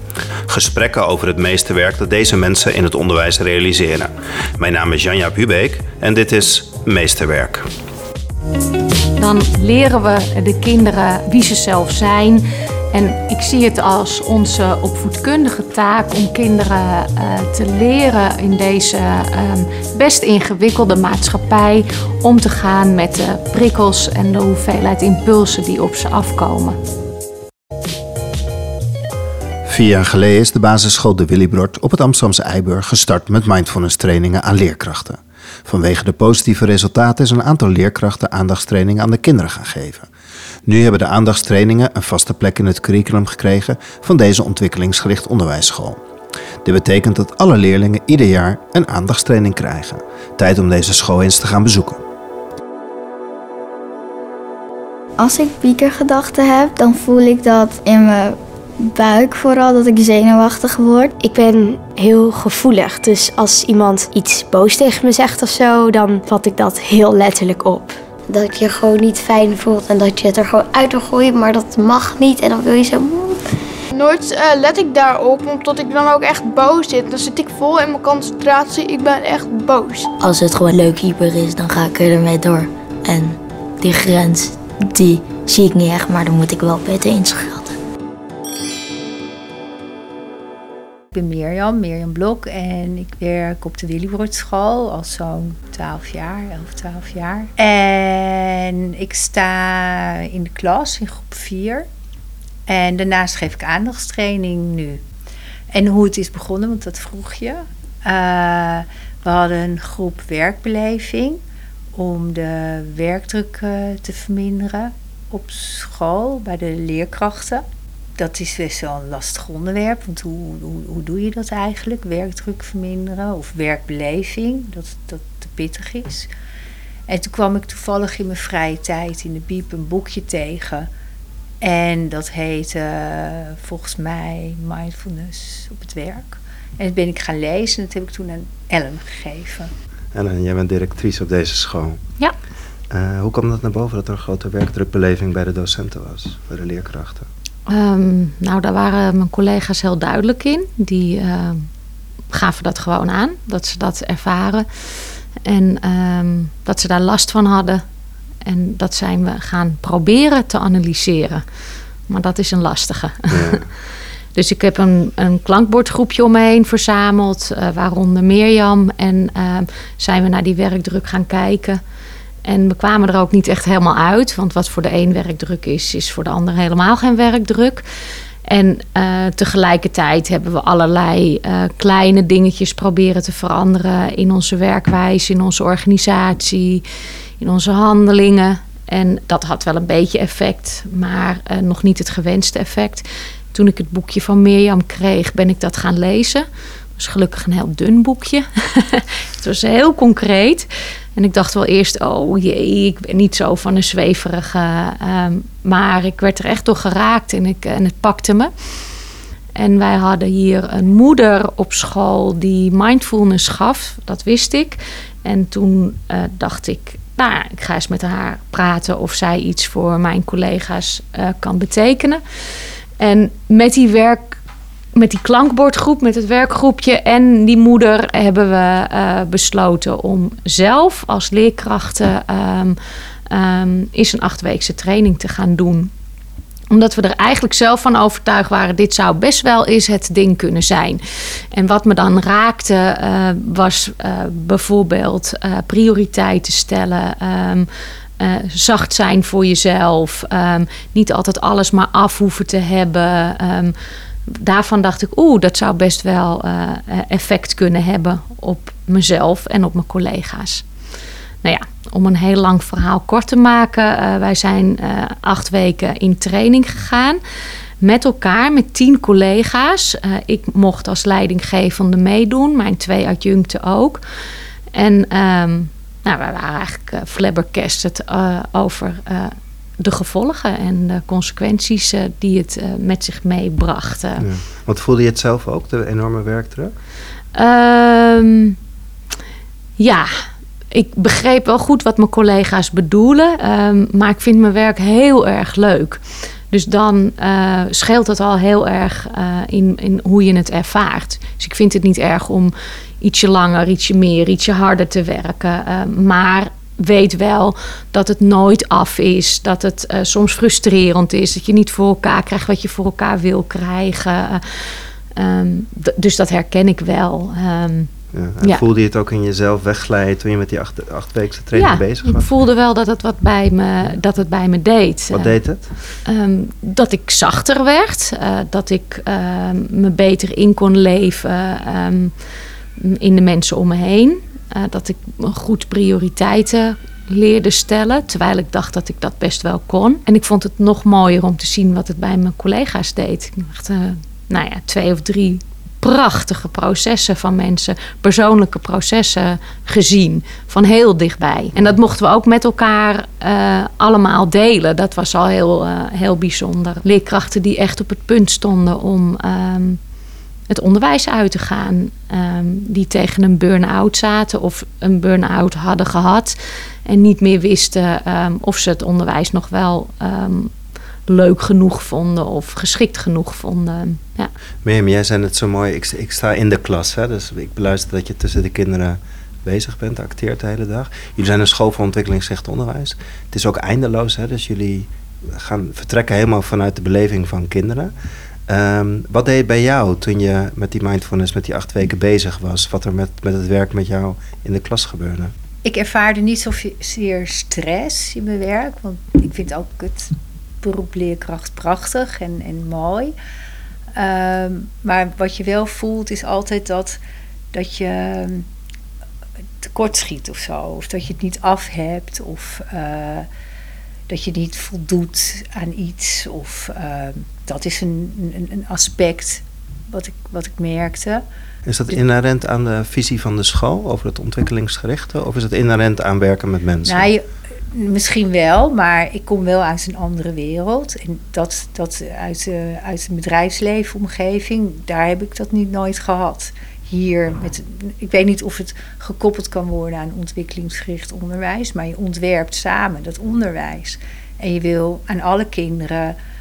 Gesprekken over het meesterwerk dat deze mensen in het onderwijs realiseren. Mijn naam is Janja Hubeek en dit is Meesterwerk. Dan leren we de kinderen wie ze zelf zijn en ik zie het als onze opvoedkundige taak om kinderen uh, te leren in deze um, best ingewikkelde maatschappij om te gaan met de prikkels en de hoeveelheid impulsen die op ze afkomen. Vier jaar geleden is de basisschool De Willybrord op het Amsterdamse Eiburg gestart met mindfulness trainingen aan leerkrachten. Vanwege de positieve resultaten is een aantal leerkrachten aandachtstrainingen aan de kinderen gaan geven. Nu hebben de aandachtstrainingen een vaste plek in het curriculum gekregen van deze ontwikkelingsgericht onderwijsschool. Dit betekent dat alle leerlingen ieder jaar een aandachtstraining krijgen. Tijd om deze school eens te gaan bezoeken. Als ik piekergedachten heb, dan voel ik dat in mijn buik vooral, dat ik zenuwachtig word. Ik ben heel gevoelig, dus als iemand iets boos tegen me zegt of zo, dan vat ik dat heel letterlijk op dat je gewoon niet fijn voelt en dat je het er gewoon uit wil gooien, maar dat mag niet en dan wil je zo. Nooit uh, let ik daarop, omdat ik dan ook echt boos zit. Dan zit ik vol in mijn concentratie, ik ben echt boos. Als het gewoon leuk hyper is, dan ga ik ermee door. En die grens, die zie ik niet echt, maar dan moet ik wel beter inschatten. Ik ben Mirjam, Mirjam Blok en ik werk op de Willybroedschool al zo'n 12 jaar, 11, 12 jaar. En ik sta in de klas in groep 4 en daarnaast geef ik aandachtstraining nu. En hoe het is begonnen, want dat vroeg je. Uh, we hadden een groep werkbeleving om de werkdruk uh, te verminderen op school bij de leerkrachten dat is best wel een lastig onderwerp. Want hoe, hoe, hoe doe je dat eigenlijk? Werkdruk verminderen of werkbeleving, dat dat te pittig is. En toen kwam ik toevallig in mijn vrije tijd in de Biep een boekje tegen. En dat heette volgens mij Mindfulness op het werk. En dat ben ik gaan lezen en dat heb ik toen aan Ellen gegeven. Ellen, jij bent directrice op deze school. Ja. Uh, hoe kwam dat naar boven dat er een grote werkdrukbeleving bij de docenten was, bij de leerkrachten? Um, nou, daar waren mijn collega's heel duidelijk in. Die uh, gaven dat gewoon aan, dat ze dat ervaren. En um, dat ze daar last van hadden. En dat zijn we gaan proberen te analyseren. Maar dat is een lastige. Ja. dus ik heb een, een klankbordgroepje om me heen verzameld, uh, waaronder Mirjam. En uh, zijn we naar die werkdruk gaan kijken. En we kwamen er ook niet echt helemaal uit. Want wat voor de een werkdruk is, is voor de ander helemaal geen werkdruk. En uh, tegelijkertijd hebben we allerlei uh, kleine dingetjes proberen te veranderen in onze werkwijze, in onze organisatie, in onze handelingen. En dat had wel een beetje effect, maar uh, nog niet het gewenste effect. Toen ik het boekje van Mirjam kreeg, ben ik dat gaan lezen. Het was gelukkig een heel dun boekje. het was heel concreet. En ik dacht wel eerst, oh jee, ik ben niet zo van een zweverige. Um, maar ik werd er echt door geraakt en, ik, en het pakte me. En wij hadden hier een moeder op school die mindfulness gaf, dat wist ik. En toen uh, dacht ik, nou, ik ga eens met haar praten of zij iets voor mijn collega's uh, kan betekenen. En met die werk met die klankbordgroep, met het werkgroepje en die moeder hebben we uh, besloten om zelf als leerkrachten um, eens een achtweekse training te gaan doen omdat we er eigenlijk zelf van overtuigd waren, dit zou best wel eens het ding kunnen zijn. En wat me dan raakte, uh, was uh, bijvoorbeeld prioriteiten stellen. Um, zacht zijn voor jezelf. Niet altijd alles maar af hoeven te hebben. Daarvan dacht ik, oeh, dat zou best wel uh, effect kunnen hebben op mezelf en op mijn collega's. Nou ja, om een heel lang verhaal kort te maken, uh, wij zijn uh, acht weken in training gegaan. Met elkaar, met tien collega's. ik mocht als leidinggevende meedoen, mijn twee adjuncten ook. En um, nou, we waren eigenlijk flabbergasted over de gevolgen en de consequenties uh, die het uh, met zich meebracht. Ja. Want voelde je het zelf ook, de enorme werkdruk? Ehm, ja, ik begreep wel goed wat mijn collega's bedoelen. ehm, maar ik vind mijn werk heel erg leuk. Dus dan eh, scheelt het al heel erg eh, in, in hoe je het ervaart. Dus ik vind het niet erg om ietsje langer, ietsje meer, ietsje harder te werken. Eh, maar weet wel dat het nooit af is. Dat het eh, soms frustrerend is. Dat je niet voor elkaar krijgt wat je voor elkaar wil krijgen. Eh, ehm, dus dat herken ik wel. Ehm, Ja, en Ja. Voelde je het ook in jezelf wegglijden toen je met die acht, achtweekse training ja, bezig ik was? voelde wel dat het wat bij me, dat het bij me deed. Wat Eh, deed het? Ehm, dat ik zachter werd, dat ik me beter in kon leven in de mensen om me heen. Eh, dat ik goed prioriteiten leerde stellen, terwijl ik dacht dat ik dat best wel kon. En ik vond het nog mooier om te zien wat het bij mijn collega's deed. Ik dacht, eh, nou ja, twee of drie prachtige processen van mensen, persoonlijke processen gezien, van heel dichtbij. En dat mochten we ook met elkaar eh, allemaal delen. Dat was al heel, heel bijzonder. Leerkrachten die echt op het punt stonden om ehm, het onderwijs uit te gaan, ehm, die tegen een burn-out zaten of een burn-out hadden gehad en niet meer wisten ehm, of ze het onderwijs nog wel ehm, leuk genoeg vonden of geschikt genoeg vonden. Ja. Mirjam, jij zei het zo mooi. Ik, ik sta in de klas, hè, dus ik beluister dat je tussen de kinderen bezig bent, acteert de hele dag. Jullie zijn een school voor ontwikkelingsgericht onderwijs. Het is ook eindeloos, hè, dus jullie gaan vertrekken helemaal vanuit de beleving van kinderen. Ehm, wat deed bij jou toen je met die mindfulness, met die acht weken bezig was? Wat er met, met het werk met jou in de klas gebeurde? Ik ervaarde niet zozeer stress in mijn werk. Want ik vind ook het beroep leerkracht prachtig en, en mooi. Ehm, maar wat je wel voelt is altijd dat, dat je ehm, tekortschiet of zo. Of dat je het niet af hebt. Of eh, dat je niet voldoet aan iets. Of ehm, dat is een, een, een aspect wat ik, wat ik merkte. Is dat inherent aan de visie van de school over het ontwikkelingsgerichte? Of is het inherent aan werken met mensen? Nou, je- misschien wel, maar ik kom wel uit een andere wereld. En dat, dat uit, de, uit een bedrijfsleefomgeving, daar heb ik dat niet nooit gehad. Hier, met, ik weet niet of het gekoppeld kan worden aan ontwikkelingsgericht onderwijs, maar je ontwerpt samen dat onderwijs. En je wil aan alle kinderen